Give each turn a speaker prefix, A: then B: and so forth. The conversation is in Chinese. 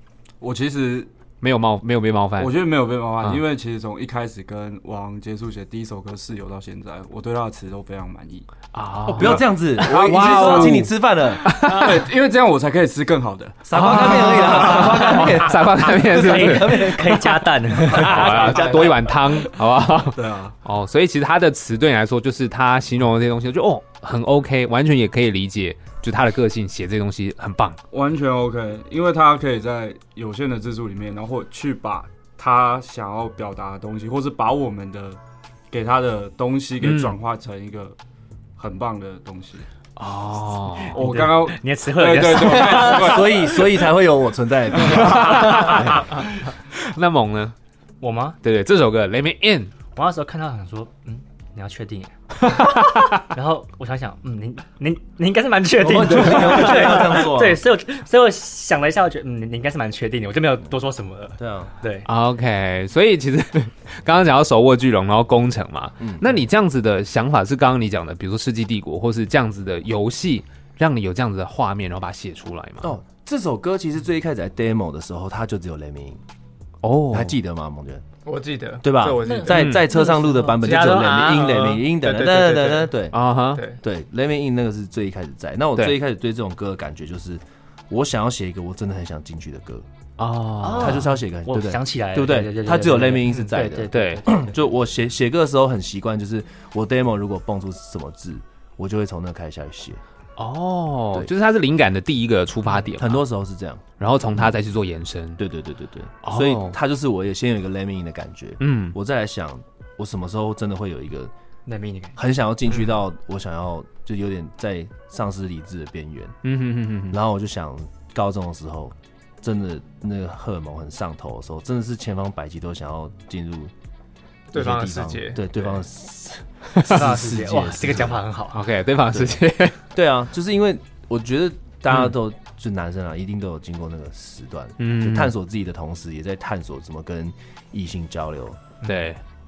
A: 我其实
B: 没有冒，没有被冒犯
A: 我。觉得没有被冒
B: 嗯
A: 犯，因为其实从一开始跟王杰书写第一首歌《室友》到现在，我对他的词都非常满意。
B: 啊
C: 哦，不要这样子，我已经
B: 哇
C: 说
B: 哦
C: 要请你吃饭了，
A: 对，因为这样我才可以吃更好的。
C: 傻瓜干面而 已啦，傻瓜干面。
B: 傻瓜看面是不
D: 可以
B: 是？
D: 可以加蛋，
B: 好 啦，加多一碗汤，好不好？
A: 对啊，
B: 哦，所以其实他的词对你来说，就是他形容的这些东西，就哦很 OK，完全也可以理解，就他的个性写这些东西很棒。
A: 完全 OK，因为他可以在有限的字数里面，然后去把他想要表达的东西，或是把我们的给他的东西给转化成一个很棒的东西。
B: 哦，
A: 我刚刚
D: 你的词汇有
A: 对
D: 点
A: 对对，我
C: 所以所以才会有我存在的地 方。
B: 那猛呢？
D: 我吗？
B: 对对，这首歌《Let Me In》
D: 我那时候看到想说，嗯，你要确定 耶？然后我想想，嗯，您您您应该是蛮确定的，
C: 对，啊要这样做。
D: 对，所以我所以我想了一下，我觉得嗯，你你应该是蛮确定的，我就没有多说什么了。
C: 对啊，
D: 对，
B: ，OK。所以其实 刚刚讲到手握巨龙，然后攻城嘛，那你这样子的想法是刚刚你讲的，比如说《世纪帝国》或是这样子的游戏，让你有这样子的画面，然后把它写出来嘛？
C: 哦，这首歌其实最一开始在 demo 的时候，它就只有雷鸣音，
B: 哦
C: 你还记得吗，蒙娟？
E: 我记得，
C: 对吧
E: 这我记得，
C: 在
B: 嗯
C: 在车上录的版本就
E: 其他
C: 只有
E: 都
C: 雷鸣
E: 啊
C: 音、雷
E: 呃
C: 鸣音等等
E: 对
C: 等
E: 对对对
C: 等对
B: 啊哈，
E: 对，
C: 对，雷鸣音那个是最一开始在。那我
B: 对
C: 最一开始对这种歌的感觉就是，我想要写一个我真的很想进去的歌，
B: 哦，
C: 它就是要写一个很对
D: 我
C: 不对
D: 想起来了，
C: 对不
D: 对
C: 对？它只有雷鸣音是在
D: 对
C: 的
D: 对，
B: 对
D: 对对
C: 就我写写歌的时候很习惯，就是我 demo 如果蹦出什么字，我就会从那开始下去写。
B: 哦，
C: 对
B: 就是它是灵感的第一个出发点嘛，
C: 很多时候是这样，
B: 然后从它再去做延伸。
C: 对对对对对，
B: 哦
C: 所以它就是我也先有一个 lemming 的感觉，
B: 嗯，
C: 我再来想我什么时候真的会有一个
D: 那命你 看，
C: 很想要进去到我想要就有点在丧失理智的边缘，
B: 嗯哼哼哼哼，
C: 然后我就想高中的时候。真的，那个荷尔蒙很上头的时候，真的是千方百计都想要进入
E: 对方的
C: 一些
E: 世
C: 地
E: 界，
C: 对对方的
D: 对对
C: 世界
D: 哇，
C: 世
D: 这个讲法很好，啊
B: OK，对方的世界，
C: 对啊，就是因为我觉得大家都、就男生啊，一定都有经过那个时段，
B: 嗯
C: 就探索自己的同时，也在探索怎么跟异性交流，
B: 对，